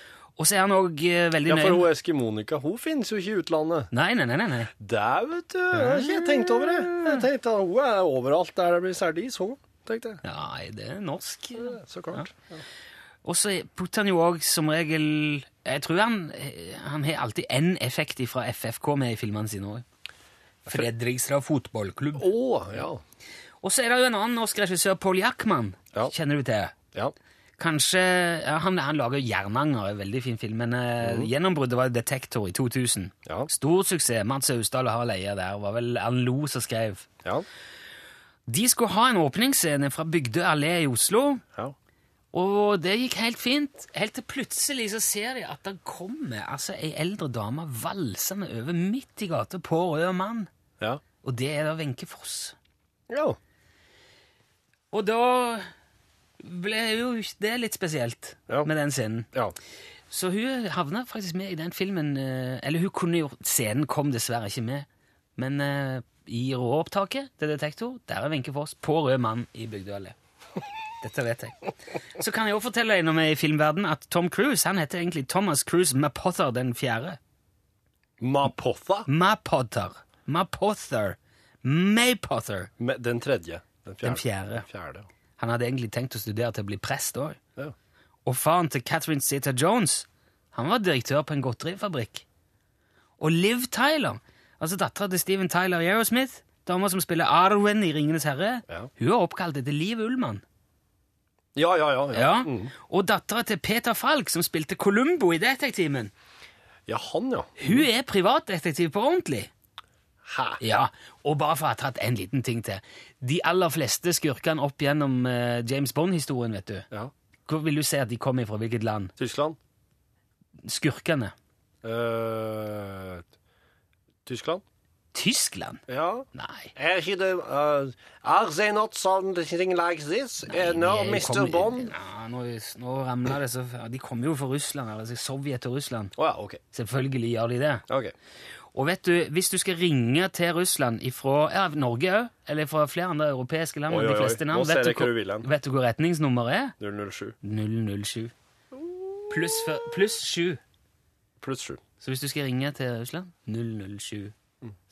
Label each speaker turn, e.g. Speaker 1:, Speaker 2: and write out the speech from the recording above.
Speaker 1: Og så er han òg veldig
Speaker 2: Ja,
Speaker 1: nøye
Speaker 2: for hun Eskimonika, hun finnes jo ikke i utlandet.
Speaker 1: Nei, nei, nei. nei, nei.
Speaker 2: Der, vet du. Jeg har ikke tenkt over det. Jeg tenkte at Hun er overalt der det blir sardis, hun. tenkte jeg.
Speaker 1: Nei, det er norsk.
Speaker 2: Så klart.
Speaker 1: Og så putter han jo òg som regel Jeg tror han eh, Han har alltid én effekt fra FFK med i filmene sine òg. Fredrikstad fotballklubb.
Speaker 2: Å, ja.
Speaker 1: Og så er det jo en annen norsk regissør, Pål Jackman.
Speaker 2: Ja.
Speaker 1: Kjenner du til?
Speaker 2: ja.
Speaker 1: Kanskje ja, han, han lager jo 'Jernanger', en veldig fin film, men eh, gjennombruddet var jo 'Detektor' i 2000.
Speaker 2: Mhm. Ja.
Speaker 1: Stor suksess. Mats Austdal og Harald Eia der. Var vel Erlend Lo som skrev.
Speaker 2: Ja.
Speaker 1: De skulle ha en åpningsscene fra Bygdøy allé i Oslo.
Speaker 2: ja.
Speaker 1: Og det gikk helt fint, helt til plutselig så ser de at det kommer altså, ei eldre dame valsende over midt i gata på rød mann.
Speaker 2: Ja.
Speaker 1: Og det er da Wenche Foss.
Speaker 2: ja.
Speaker 1: Og da ble jo det litt spesielt
Speaker 2: Ja.
Speaker 1: med den scenen.
Speaker 2: ja.
Speaker 1: Så hun havna faktisk med i den filmen eh, Eller hun kunne gjort Scenen kom dessverre ikke med, men eh, i råopptaket til Detektor, der er Wenche Foss på rød mann i Bygdøy allé. Dette vet jeg. Så kan jeg også fortelle deg når vi er i filmverden at Tom Cruise han heter egentlig Thomas Cruise Mapother den fjerde.
Speaker 2: Mapotha.
Speaker 1: Mapother. Mapother. Maypother.
Speaker 2: Med den tredje. Den fjerde.
Speaker 1: Den fjerde.
Speaker 2: fjerde.
Speaker 1: Han hadde egentlig tenkt å studere til å bli prest òg.
Speaker 2: ja. Ja.
Speaker 1: Og faren til Catherine Zeta-Jones han var direktør på en godterifabrikk. Og Liv Tyler, altså dattera til Steven Tyler i Aerosmith, dama som spiller Arwen i Ringenes herre,
Speaker 2: Ja.
Speaker 1: hun er oppkalt etter Liv Ullmann.
Speaker 2: Ja, ja, ja. Mm. ja.
Speaker 1: Ja. Og dattera til Peter Falk, som spilte Columbo i Detektimen,
Speaker 2: Ja, han, ja.
Speaker 1: hun er privatdetektiv på ordentlig.
Speaker 2: Hæ?
Speaker 1: Ja, Og bare for å ha tatt en liten ting til. De aller fleste skurkene opp gjennom eh, James Bond-historien, vet du.
Speaker 2: Ja.
Speaker 1: Hvor vil du si at de kommer fra? Hvilket land?
Speaker 2: Tyskland.
Speaker 1: Skurkene.
Speaker 2: Eh, Tyskland?
Speaker 1: Tyskland?
Speaker 2: Ja.
Speaker 1: Nei.
Speaker 2: Er ikke det uh, Are they not something like this? Uh, no,
Speaker 1: Nei, de
Speaker 2: Mr.
Speaker 1: kom-
Speaker 2: Bond?
Speaker 1: Ja, nå, nå ramler det så ja, De kommer jo fra Russland, altså Sovjet og Russland.
Speaker 2: Å ja, OK.
Speaker 1: Selvfølgelig gjør de det.
Speaker 2: ok.
Speaker 1: Og vet du, hvis du skal ringe til Russland fra ja, Norge òg, eller fra flere andre europeiske land,
Speaker 2: Oi,
Speaker 1: men de
Speaker 2: oi,
Speaker 1: fleste
Speaker 2: oi.
Speaker 1: navn,
Speaker 2: Nå ser
Speaker 1: vet,
Speaker 2: jeg
Speaker 1: du
Speaker 2: hva du
Speaker 1: hvor-
Speaker 2: vil hen.
Speaker 1: vet du hvor retningsnummeret er?
Speaker 2: 007
Speaker 1: 007. Pluss fyr- Pluss 7.
Speaker 2: pluss 7.
Speaker 1: Så hvis du skal ringe til Russland 007.